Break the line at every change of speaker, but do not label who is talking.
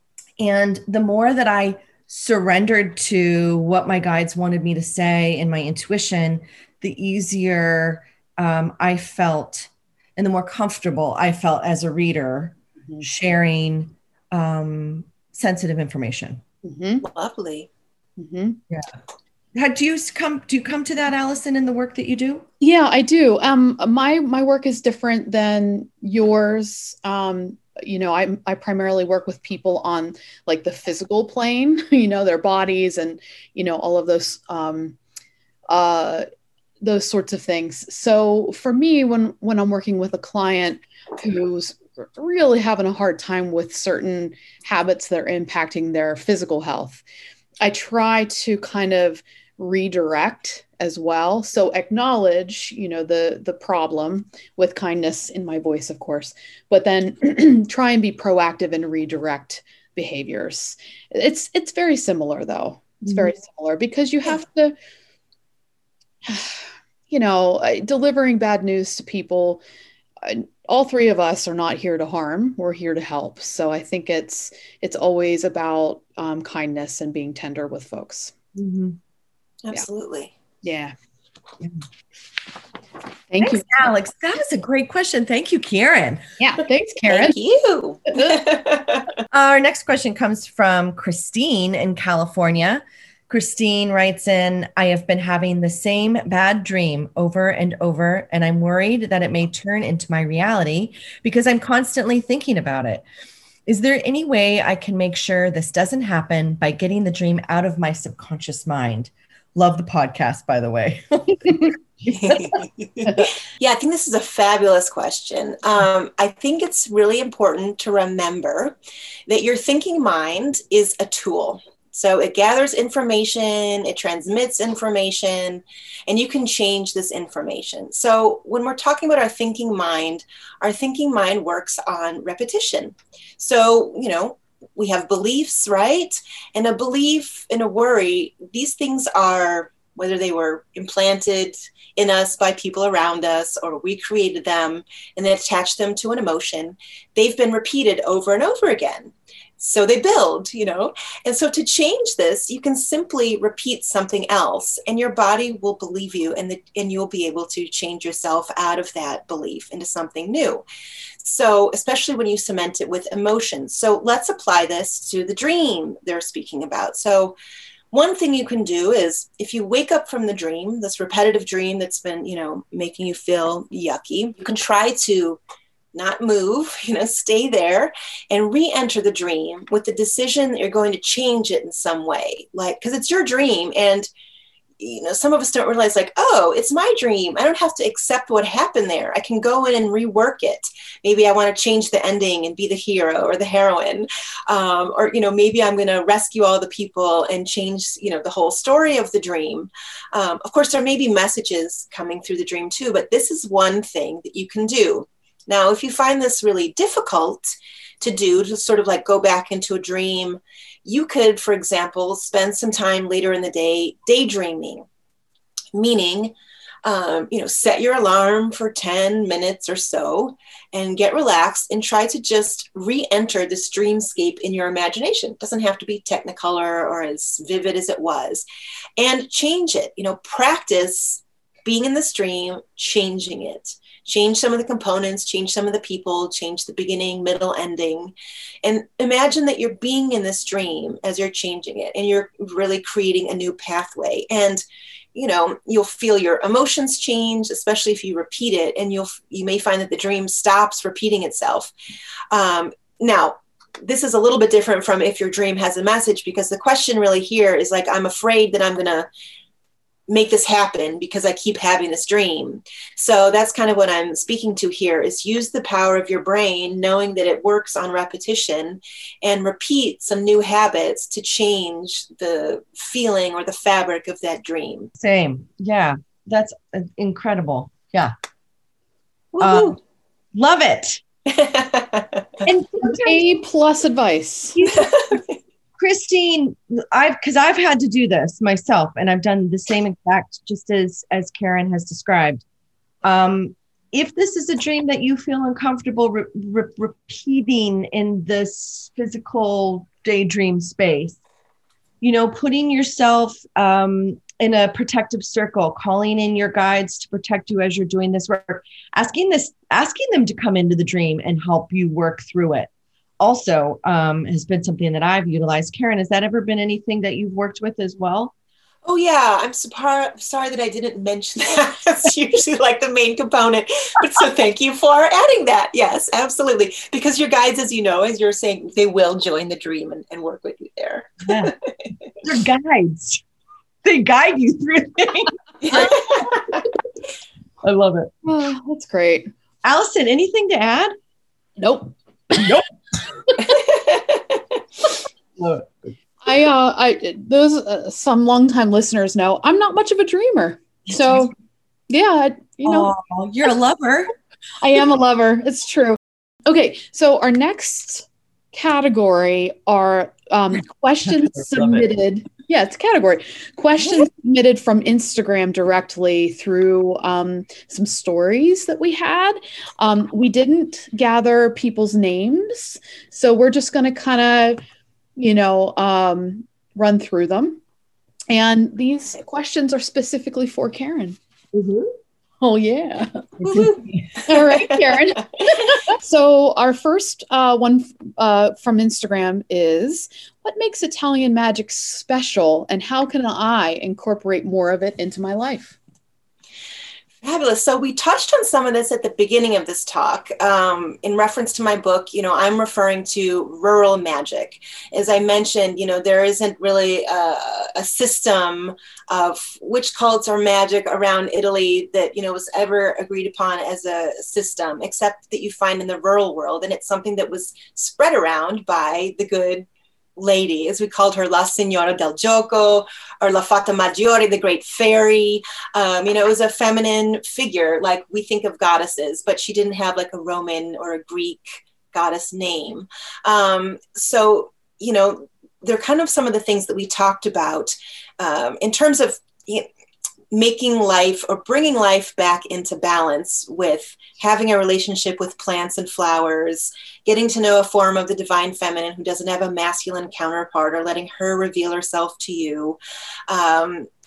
and the more that i surrendered to what my guides wanted me to say and my intuition the easier um, i felt and the more comfortable i felt as a reader mm-hmm. sharing um, sensitive information.
Mm-hmm. Lovely.
Mm-hmm. Yeah. How, do you come? Do you come to that, Allison, in the work that you do?
Yeah, I do. Um, my my work is different than yours. Um, you know, I I primarily work with people on like the physical plane. You know, their bodies and you know all of those um, uh, those sorts of things. So for me, when when I'm working with a client who's really having a hard time with certain habits that are impacting their physical health. I try to kind of redirect as well so acknowledge you know the the problem with kindness in my voice of course but then try and be proactive and redirect behaviors it's it's very similar though it's mm-hmm. very similar because you have to you know delivering bad news to people all three of us are not here to harm we're here to help so i think it's it's always about um, kindness and being tender with folks
mm-hmm. absolutely
yeah, yeah.
Thank thanks, you, Alex. That was a great question. Thank you, Karyn.
Yeah, thanks, Karyn.
Thank you.
Our next question comes from Christine in California. Christine writes in, I have been having the same bad dream over and over, and I'm worried that it may turn into my reality because I'm constantly thinking about it. Is there any way I can make sure this doesn't happen by getting the dream out of my subconscious mind? Love the podcast, by the way.
yeah, I think this is a fabulous question. Um, I think it's really important to remember that your thinking mind is a tool. So it gathers information, it transmits information, and you can change this information. So when we're talking about our thinking mind, our thinking mind works on repetition. So, you know, we have beliefs, right? And a belief and a worry, these things are, whether they were implanted in us by people around us or we created them and then attached them to an emotion, they've been repeated over and over again so they build you know? And so to change this you can simply repeat something else and your body will believe you and the, and you'll be able to change yourself out of that belief into something new. So especially when you cement it with emotions so let's apply this to the dream they're speaking about. So one thing you can do is if you wake up from the dream this repetitive dream that's been you know making you feel yucky you can try to not move, you know, stay there and re enter the dream with the decision that you're going to change it in some way. Like, because it's your dream. And, you know, some of us don't realize, like, oh, it's my dream. I don't have to accept what happened there. I can go in and rework it. Maybe I want to change the ending and be the hero or the heroine. Um, or, you know, maybe I'm going to rescue all the people and change, you know, the whole story of the dream. Um, of course, there may be messages coming through the dream too, but this is one thing that you can do now, if you find this really difficult to do, to sort of like go back into a dream, you could, for example, spend some time later in the day daydreaming, meaning, um, you know, set your alarm for 10 minutes or so and get relaxed and try to just re enter this dreamscape in your imagination. It doesn't have to be technicolor or as vivid as it was, and change it. You know, practice being in the stream, changing it change some of the components, change some of the people, change the beginning, middle, ending. And imagine that you're being in this dream as you're changing it and you're really creating a new pathway. And you know you'll feel your emotions change especially if you repeat it and you'll you may find that the dream stops repeating itself um, now this is a little bit different from if your dream has a message because the question really here is like i'm afraid that i'm to make this happen because I keep having this dream. So that's kind of what I'm speaking to here is use the power of your brain knowing that it works on repetition and repeat some new habits to change the feeling or the fabric of that dream.
Same. Yeah. That's incredible. Yeah. Um, love it.
and A plus advice.
Christine, I've because I've had to do this myself, and I've done the same exact, just as as Karyn has described. Um, if this is a dream that you feel uncomfortable re- re- repeating in this physical daydream space, you know, putting yourself um, in a protective circle, calling in your guides to protect you as you're doing this work, asking this, asking them to come into the dream and help you work through it also um, has been something that I've utilized. Karyn, has that ever been anything that you've worked with as well?
Oh yeah, I'm sorry that I didn't mention that. It's usually like the main component, but so thank you for adding that. Yes, absolutely. Because your guides, as you know, as you're saying, they will join the dream and, and work with you there. Yeah.
They're guides. They guide you through things. I love it.
Oh, that's great.
Allison, anything to add?
Nope.
Nope.
I, uh, I, those uh, some longtime listeners know I'm not much of a dreamer. So, yeah, you know,
oh, you're a lover.
I am a lover. It's true. Okay, so our next category are um, questions submitted yeah, it's a category. Questions submitted from Instagram directly through um, some stories that we had. Um, we didn't gather people's names, so we're just going to kind of, you know, um, run through them. And these questions are specifically for Karyn. Mm-hmm. Oh, yeah. All right, Karyn. so, our first uh, one uh, from Instagram is What makes Italian magic special, and how can I incorporate more of it into my life?
Fabulous. So we touched on some of this at the beginning of this talk. Um, in reference to my book, you know, I'm referring to rural magic. As I mentioned, you know, there isn't really a, a system of which cults are magic around Italy that, you know, was ever agreed upon as a system, except that you find in the rural world. And it's something that was spread around by the good lady, as we called her, La Signora del Gioco or La Fata Maggiore, the great fairy. Um, you know, it was a feminine figure, like we think of goddesses, but she didn't have like a Roman or a Greek goddess name. Um, so, you know, they're kind of some of the things that we talked about um, in terms of you know, making life or bringing life back into balance with having a relationship with plants and flowers, getting to know a form of the divine feminine who doesn't have a masculine counterpart, or letting her reveal herself to you. Um,